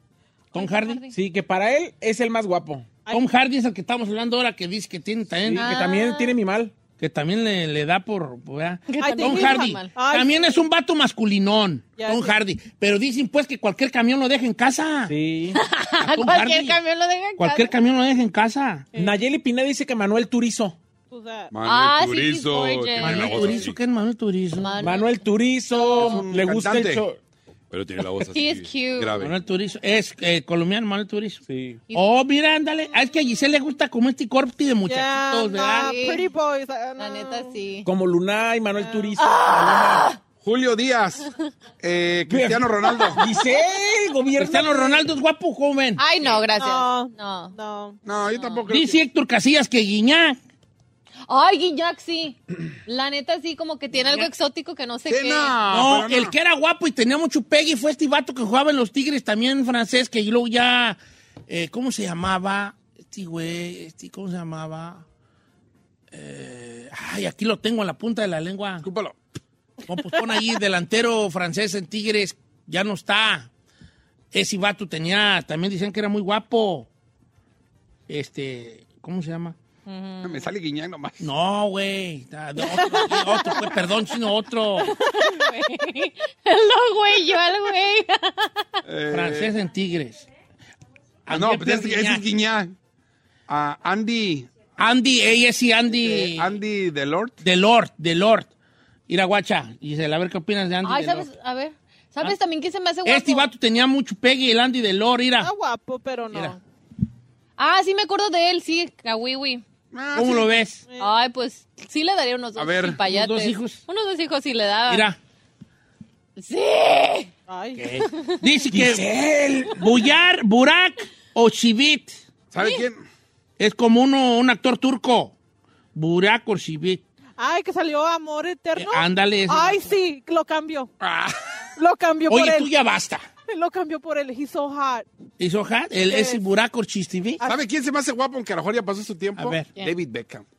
Tom Hardy. Sí, que para él es el más guapo. Tom Hardy es el que estamos hablando ahora que dice que tiene también, Sí, que también tiene mi mal. Que también le, le da por. por- ¿verdad? Tom Hardy. también es un vato masculinón. Ya Tom. Hardy. Pero dicen pues que cualquier camión lo deja en casa. Sí. A Tom Cualquier Hardy. camión lo deja en Cualquier casa. camión lo deja en casa. Nayeli Pineda dice que Manuel Turizo. José. Ah, sí, Turizo, he's gorgeous. tiene la Manuel voz Turizo, así. ¿qué es Manuel Turizo? Man- Manuel Turizo. Le gusta cantante. el show. Pero tiene la voz así. He is cute. Grave. Manuel Turizo. Es eh, colombiano, Manuel Turizo. Sí. Oh, mira, ándale. Ah, es que a Giselle le gusta como este corte de Yeah, muchachitos, ¿verdad? nah, Sí. pretty boys. ah, La no. neta, sí. Como Lunay, Manuel Turizo. Julio Díaz, eh, Cristiano Ronaldo. Giselle, gobierno. Cristiano Ronaldo es guapo, joven. Ay, no, gracias. No. No. No. No, yo tampoco creo Dice Héctor Casillas que Guiñac. Ay, Guiñac, sí. La neta, sí, como que tiene algo exótico que no sé que... qué. Sí, no, No, el que era guapo y tenía mucho pegue fue este vato que jugaba en los Tigres, también francés, que luego ya. eh, ¿Cómo se llamaba? Este güey, este, ¿cómo se llamaba? Eh, ay, aquí lo tengo en la punta de la lengua. Escúpalo. No, pues pon ahí delantero francés en Tigres, ya no está. Ese vato tenía, también dicen que era muy guapo. Este, ¿cómo se llama? Me sale Guiñac nomás. No, güey. ah, de Otro, otro, perdón, sino otro. Lo güey, yo al güey. Eh, Francés en Tigres. ah, no, pues ese, ese es. Guiñac. Ah, Andy, Andy, ella sí, Andy. eh, Andy Delort. De Lord, de Lord. Iraguacha. Y a ver qué opinas de Andy Ay, de ¿sabes? Lord. A ver. ¿Sabes también quién se me hace guapo? Este vato tenía mucho pegue, el Andy de Lord, mira. Está guapo, pero no. Mira. Ah, sí me acuerdo de él, sí, Kawiwi. Ah, ¿Cómo sí. lo ves? Ay, pues sí le daría unos dos A ver, ¿unos dos hijos? Unos dos hijos sí le daba. Mira. Sí. Ay. Dice que Buyar, Burak o Chivit. ¿Sabe quién? Es como uno, un actor turco. Burak o Chivit. Ay, que salió Amor Eterno. Eh, ándale, ese Ay, sí, lo cambió. Ah, Lo cambió por Oye, él. tú ya basta. Lo cambió por él. He's so hot. ¿Hizo hat? El, ese Burak o Chivit. ¿Sabe quién se me hace guapo aunque a lo mejor ya pasó su tiempo? A ver. David Beckham.